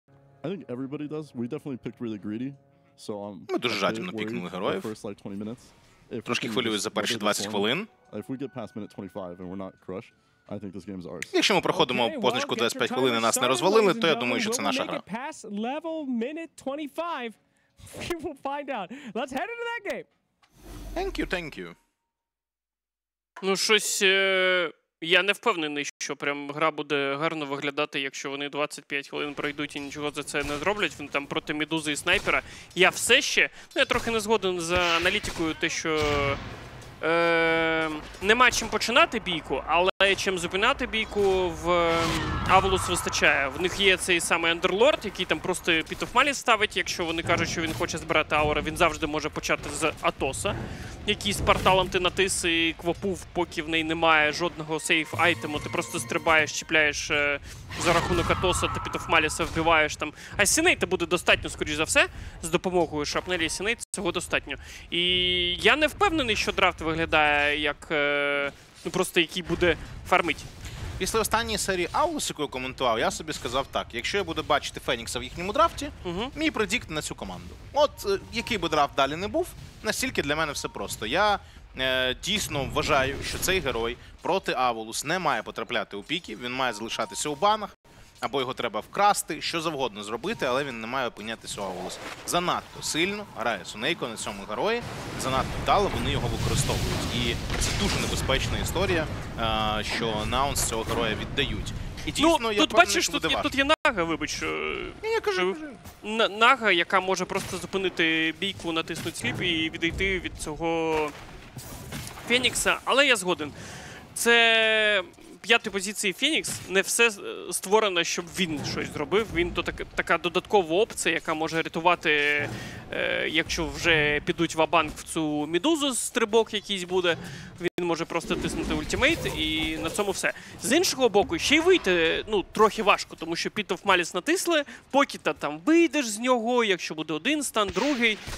um, Ми дуже жадібно пікнули героїв. First, like, 20 minutes. If we Трошки хвилююсь за перші weather 20 хвилин. If we get past minute 25 and we're not crushed, I think this game's ours. Якщо ми проходимо позначку well, get 25 хвилин і нас не розвалили, то я думаю, що це наша гра. It past level minute 25? We will find out. Let's head into that game. Thank you, thank you. Ну, щось. Е... Я не впевнений, що прям гра буде гарно виглядати, якщо вони 25 хвилин пройдуть і нічого за це не зроблять. Вони там проти медузи і снайпера. Я все ще. Ну, я трохи не згоден за аналітикою, те, що. Е, нема чим починати бійку, але чим зупиняти бійку в ем, вистачає. В них є цей самий Андерлорд, який там просто Malice ставить. Якщо вони кажуть, що він хоче збирати аура, він завжди може почати з Атоса. Який з порталом ти натис і квапув, поки в неї немає жодного сейф айтему. Ти просто стрибаєш, чіпляєш е, за рахунок Атоса та of вбиваєш там. А Сінейта буде достатньо, скоріш за все, з допомогою Шапнелі і Сінейт цього достатньо. І я не впевнений, що драфт виглядає як е, ну просто який буде фармить. Після останньої серії Аулус, яку я коментував, я собі сказав так: якщо я буду бачити Фенікса в їхньому драфті, Угу. мій предікт на цю команду. От е, який би драфт далі не був, настільки для мене все просто. Я дійсно вважаю, що цей герой проти Аволус не має потрапляти у піки, він має залишатися у банах. Або його треба вкрасти, що завгодно зробити, але він не має опинятися у Аволус. Занадто сильно грає Сунейко на цьому герої, занадто вдало вони його використовують. І це дуже небезпечна історія, е, що наунс цього героя віддають. І дійсно, Ну, я тут бачиш, тут є, тут є нага, вибач. Ні, я кажу. Н- Нага, яка може просто зупинити бійку, натиснути сліп і відійти від цього Фенікса. Але я згоден. Це п'ятої позиції Фенікс. Не все е, створено, щоб він щось зробив. Він то так, така додаткова опція, яка може рятувати, е, якщо вже підуть в абанк в цю мідузу, стрибок якийсь буде. Він може просто тиснути ультимейт, і на цьому все. З іншого боку, ще й вийти ну, трохи важко, тому що Pit of Malice натисли, поки та там вийдеш з нього, якщо буде один стан, другий.